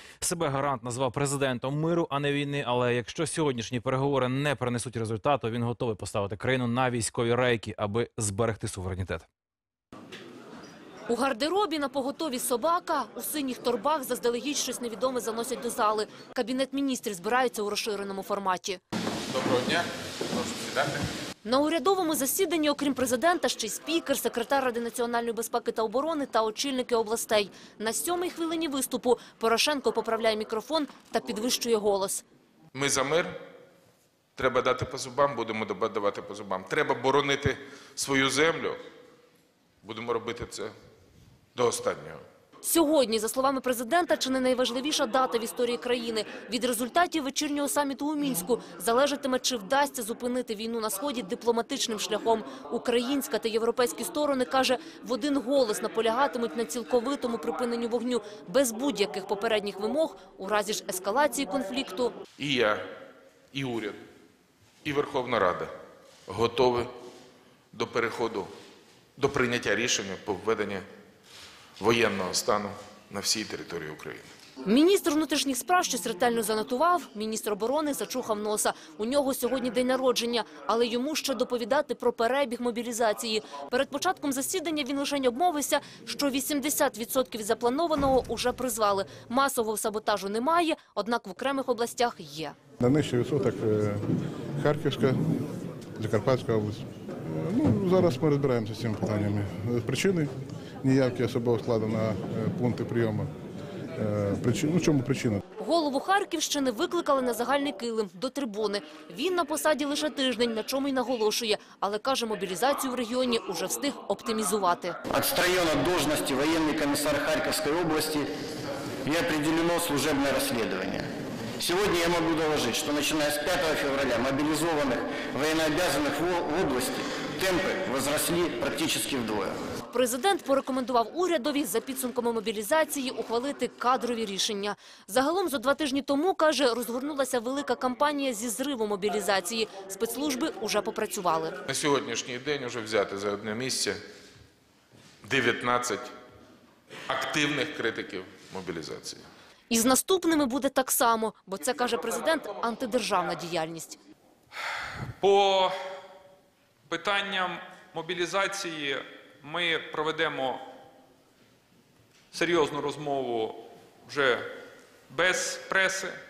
Себе гарант назвав президентом миру, а не війни. Але якщо сьогоднішні переговори не принесуть результату, він готовий поставити країну на військові рейки, аби зберегти суверенітет. У гардеробі на поготові собака, у синіх торбах заздалегідь щось невідоме заносять до зали. Кабінет міністрів збирається у розширеному форматі. Доброго дня, прошу сідати. На урядовому засіданні, окрім президента, ще й спікер, секретар Ради національної безпеки та оборони та очільники областей. На сьомій хвилині виступу Порошенко поправляє мікрофон та підвищує голос. Ми за мир. Треба дати по зубам, будемо дава- давати по зубам. Треба боронити свою землю. Будемо робити це до останнього. Сьогодні, за словами президента, чи не найважливіша дата в історії країни. Від результатів вечірнього саміту у Мінську залежатиме, чи вдасться зупинити війну на сході дипломатичним шляхом. Українська та європейські сторони каже, в один голос наполягатимуть на цілковитому припиненню вогню без будь-яких попередніх вимог у разі ж ескалації конфлікту. І я, і уряд, і Верховна Рада готові до переходу, до прийняття рішення по введенню воєнного стану на всій території України. Міністр внутрішніх справ щось ретельно занотував. Міністр оборони зачухав носа. У нього сьогодні день народження, але йому ще доповідати про перебіг мобілізації. Перед початком засідання він лише обмовився, що 80% запланованого уже призвали. Масового саботажу немає, однак в окремих областях є. На нижчий відсоток е, Харківська, Закарпатська область. Е, Ну, зараз ми розбираємося з цими питаннями. Причини Ніякі особового складу на е, пункти прийому. Е, причина ну, чому причина? Голову Харківщини викликали на загальний килим до трибуни. Він на посаді лише тиждень, на чому й наголошує, але каже, мобілізацію в регіоні уже встиг оптимізувати. Отстроєно від должності воєнний комісар Харківської області і определено служебне розслідування. Сьогодні я можу доложити, що починаючи з 5 февраля мобілізованих воєннообов'язаних в області темпы возросли практически вдвое. Президент порекомендував урядові за підсумками мобілізації ухвалити кадрові рішення. Загалом зо два тижні тому, каже, розгорнулася велика кампанія зі зриву мобілізації. Спецслужби уже попрацювали. На сьогоднішній день вже взяти за одне місце 19 активних критиків мобілізації. І з наступними буде так само, бо це, каже президент, антидержавна діяльність. По питанням мобілізації ми проведемо серйозну розмову вже без преси.